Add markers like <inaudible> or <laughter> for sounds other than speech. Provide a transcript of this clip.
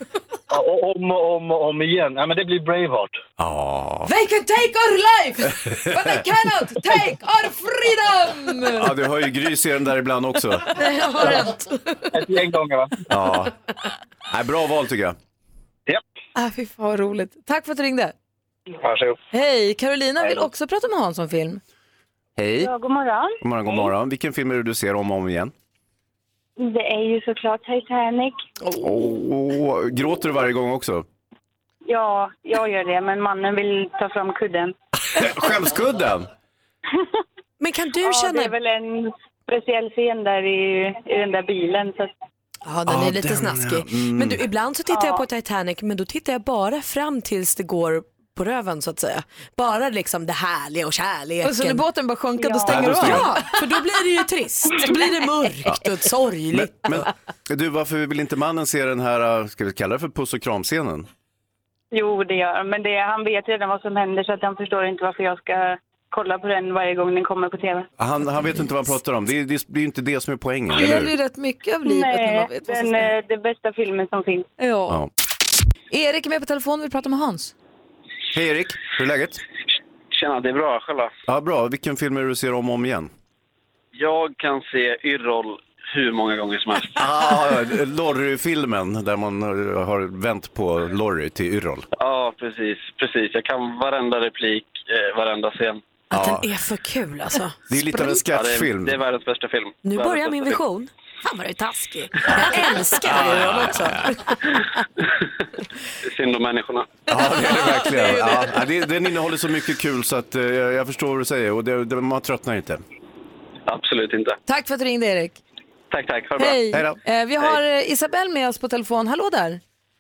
Ja, och om och om och om igen. Ja, men det blir Braveheart. Ja. They can take our life, but they cannot take our freedom! ja, du hör ju Gry ser den där ibland också. Jag har rätt. Ett gäng gånger va? Ja. Nej, bra val tycker jag. Ah, fy fan vad roligt. Tack för att du ringde. Varsågod. Hej, Carolina vill också prata med Hans om film. Hej. Ja, god morgon. God morgon, god morgon. Vilken film är det du ser om och om igen? Det är ju såklart Titanic. Åh, gråter du varje gång också? Ja, jag gör det, men mannen vill ta fram kudden. Eh, Skämskudden! Men kan du ja, känna- det är väl en speciell scen där i, i den där bilen. Så... att- Ja, Mm. den är lite snaskig. Men du, ibland så tittar jag på Titanic men då tittar jag bara fram tills det går på röven så att säga. Bara liksom det härliga och kärleken. Och så när båten börjar sjunka, då stänger Ja, du då av? stänger jag Ja, för då blir det ju trist. Då blir <laughs> det mörkt och sorgligt. Men, men du, varför vill inte mannen se den här, eh, ska vi kalla det för puss och kramscenen? Jo, det gör han, men det, han vet redan vad som händer så att han förstår inte varför jag ska kolla på den varje gång den kommer på tv. Han, han vet inte vad han pratar om, det är, det är ju inte det som är poängen, Det eller gäller hur? ju rätt mycket av livet när man Nej, vet vad som den, ska- eh, den bästa filmen som finns. Ja. Ja. Erik är med på telefon och vill prata med Hans. Hej Erik, hur är läget? Tjena, det är bra. Själva? Ja, bra. Vilken film är det du ser om och om igen? Jag kan se Yrrol hur många gånger som helst. Ah, Lorry-filmen, där man eh, har vänt på Lorry till Yrrol. Ja, precis. precis. Jag kan varenda replik, eh, varenda scen. Att den är för kul alltså. Det är lite av en Ja, det, är, sketchfilm. det är världens bästa film. Nu Världens börjar min bästa film. vision. Fan vad du är taskig. Jag älskar Yrrol också. Det är Synd om människorna. Ja, det är <laughs> det verkligen. Ja, ja, det, den innehåller så mycket kul så att eh, jag jag förstår vad du säger och det, det, man tröttnar inte. Absolut inte. Tack för att du ringde Erik. Tack, tack. Ha det bra. Hej. Eh, vi har eh, Isabel med oss på telefon. Hallå där.